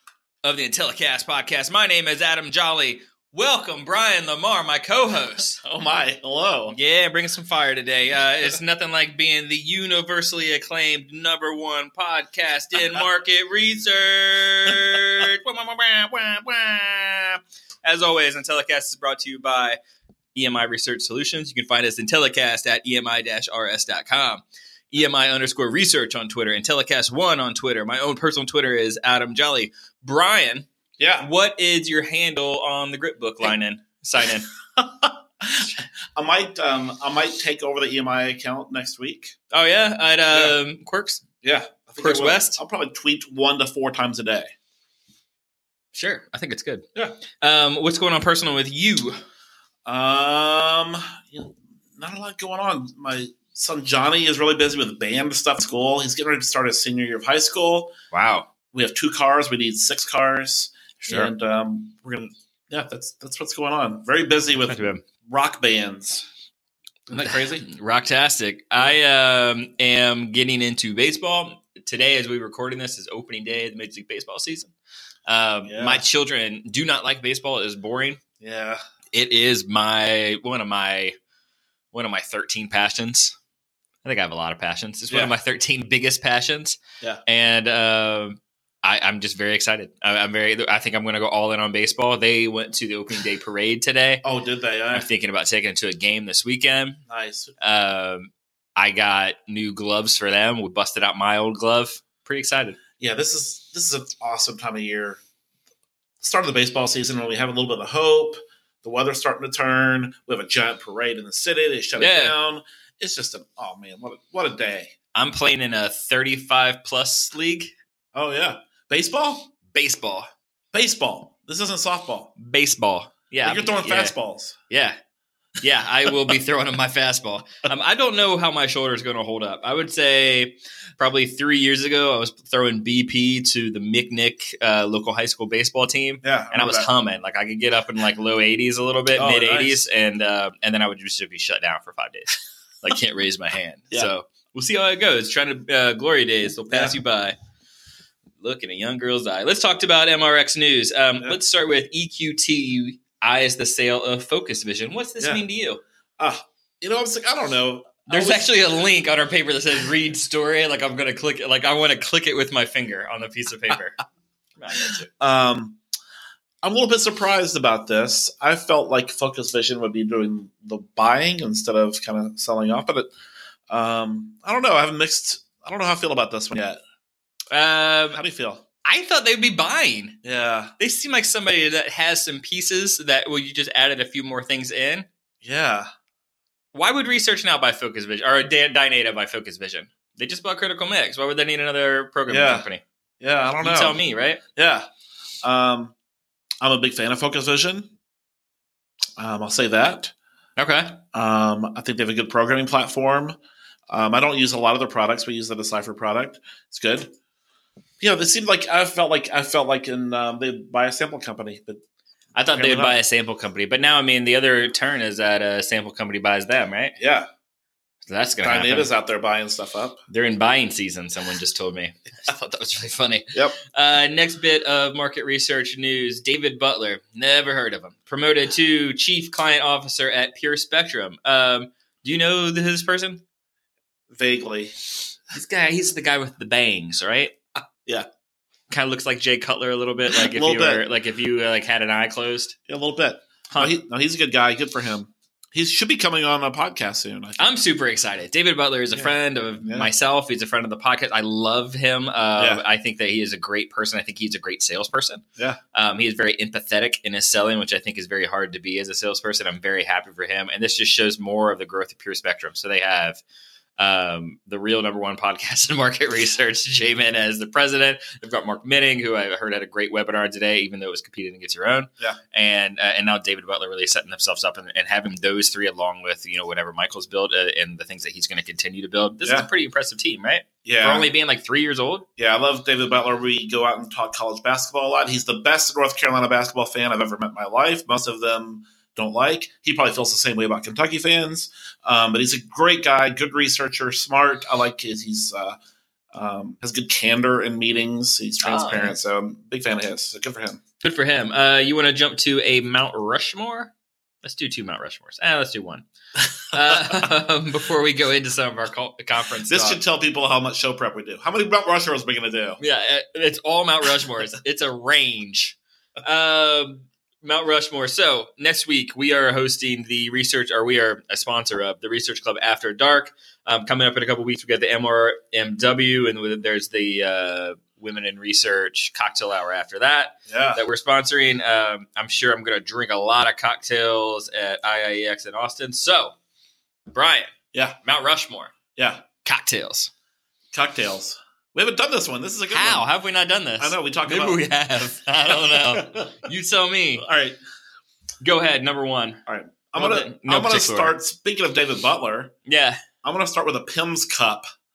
of the IntelliCast podcast. My name is Adam Jolly. Welcome, Brian Lamar, my co host. Oh my! Hello. yeah, bringing some fire today. Uh, it's nothing like being the universally acclaimed number one podcast in market research. Wah, wah, wah, wah, wah, wah. As always, IntelliCast is brought to you by EMI Research Solutions. You can find us in Telecast at E emi-rs.com. EMI E underscore research on Twitter and Telecast One on Twitter. My own personal Twitter is Adam Jolly. Brian, Yeah. what is your handle on the grip book line in? Sign in. I might um I might take over the EMI account next week. Oh yeah, at um, Quirks. Yeah. I think Chris I will. West? I'll probably tweet one to four times a day. Sure, I think it's good. Yeah. Um, what's going on personal with you? Um you know, not a lot going on. My son Johnny is really busy with band stuff at school. He's getting ready to start his senior year of high school. Wow. We have two cars, we need six cars. Sure. And um we're gonna yeah, that's that's what's going on. Very busy with rock bands. Isn't that crazy? Rocktastic. I um, am getting into baseball today. As we recording this, is opening day of the Major League Baseball season. Um, Yeah. My children do not like baseball. It is boring. Yeah. It is my one of my one of my thirteen passions. I think I have a lot of passions. It's one Yeah. of my thirteen biggest passions. Yeah. and um, I, I'm just very excited. I, I'm very. I think I'm going to go all in on baseball. They went to the opening day parade today. Oh, did they? I'm Uh, thinking about taking it to a game this weekend. nice. Um, I got new gloves for them. We busted out my old glove. Pretty excited. yeah, this is this is an awesome time of year. Start of the baseball season, and we have a little bit of hope. The weather's starting to turn. We have a giant parade in the city. They shut Yeah. it down. It's just an oh man, what a, what a day! I'm playing in a 35 plus league. Oh yeah, baseball, Baseball. baseball. This isn't softball. Baseball. Yeah. you're throwing yeah. fastballs. Yeah. Yeah, I will be throwing him my fastball. Um, I don't know how my shoulder is going to hold up. I would say probably three years ago, I was throwing BP to the Micknick uh, local high school baseball team, Yeah, and I was humming. Like I could get up in like low 80s a little bit, Oh, mid nice. 80s, and uh, and then I would just be shut down for five days. Like can't raise my hand. Yeah. So we'll see how it goes. Trying to uh, glory days, they'll pass Yeah. you by. Look in a young girl's eye. Let's talk about MRX news. Um, Yeah. Let's start with EQT I is the sale of Focus Vision. What's this Yeah. mean to you? Ah, you know, I was like, I don't know. I There's was- actually a link on our paper that says "Read Story." Like I'm gonna click it. Like I want to click it with my finger on the piece of paper. Um, I'm a little bit surprised about this. I felt like Focus Vision would be doing the buying instead of kind of selling off, but it, um, I don't know. I have mixed. I don't know how I feel about this one yet. How um, do you feel? I thought they'd be buying. Yeah, They seem like somebody that has some pieces that well, you just added a few more things in. yeah. Why would Research Now buy Focus Vision or Dan- Dynata buy Focus Vision? They just bought Critical Mix. Why would they need another programming Yeah. company? Yeah, I don't You know. tell me, right? Yeah, um, I'm a big fan of Focus Vision. Um, I'll say that. Okay. Um, I think they have a good programming platform. Um, I don't use a lot of their products. We use the Decipher product. It's good. Yeah, they seemed like I felt like I felt like in um, they buy a sample company, but I thought they Apparently would buy not. a sample company, but now I mean the other turn is that a sample company buys them, right? yeah, So that's gonna happen. Dynata's out there buying stuff up. They're in buying season. Someone just told me. I thought that was really funny. Yep. Uh, next bit of market research news: David Butler, never heard of him, promoted to chief client officer at Pure Spectrum. Um, do you know this person? Vaguely, This guy, he's the guy with the bangs, right? Uh, Yeah. Kind of looks like Jay Cutler a little bit. Like if Little you were, like if you uh, like had an eye closed. yeah, a little bit. Huh. No, he, no, he's a good guy. Good for him. He should be coming on a podcast soon. I think. I'm super excited. David Butler is a Yeah. friend of Yeah. myself. He's a friend of the podcast. I love him. Uh, Yeah. I think that he is a great person. I think he's a great salesperson. Yeah. Um, he is very empathetic in his selling, which I think is very hard to be as a salesperson. I'm very happy for him. And this just shows more of the growth of Pure Spectrum. So they have um, the real number one podcast in market research, Jay Man as the president. They've got Mark Minning, who I heard had a great webinar today, even though it was competing against your own and uh, and now David Butler really setting themselves up and, and having those three along with you know whatever Michael's built uh, and the things that he's going to continue to build. This is Yeah. a pretty impressive team, right? yeah, For only being like three years old. yeah. I love David Butler. We go out and talk college basketball a lot. He's the best North Carolina basketball fan I've ever met in my life. Most of them don't like. He probably feels the same way about Kentucky fans. Um, but he's a great guy, good researcher, smart. I like his. He's uh, Um, has good candor in meetings. He's Oh, yeah. transparent, so I'm a big fan of his. So good for him. Good for him. Uh, you want to jump to a Mount Rushmore? Let's do two Mount Rushmores. Ah, let's do one. Uh, before we go into some of our co- conference, This talk. should tell people how much show prep we do. How many Mount Rushmores are we going to do? yeah, uh, it's all Mount Rushmores. it's a range. Um, Mount Rushmore. So next week we are hosting the research, or we are a sponsor of the Research Club After Dark. Um, coming up in a couple weeks, we got the MRMW, and with- there's the uh, Women in Research Cocktail Hour after that. Yeah. that we're sponsoring. Um, I'm sure I'm going to drink a lot of cocktails at IIEX in Austin. So, Brian, Yeah. Mount Rushmore Yeah. cocktails. Cocktails. We haven't done this one. This is a good How one. have we not done this? I know. We talked Maybe about we have. I don't know. you tell me. All right. Go ahead. Number one. I'm Well, gonna then, no I'm gonna particular. start speaking of David Butler, Yeah, I'm gonna start with a Pim's cup.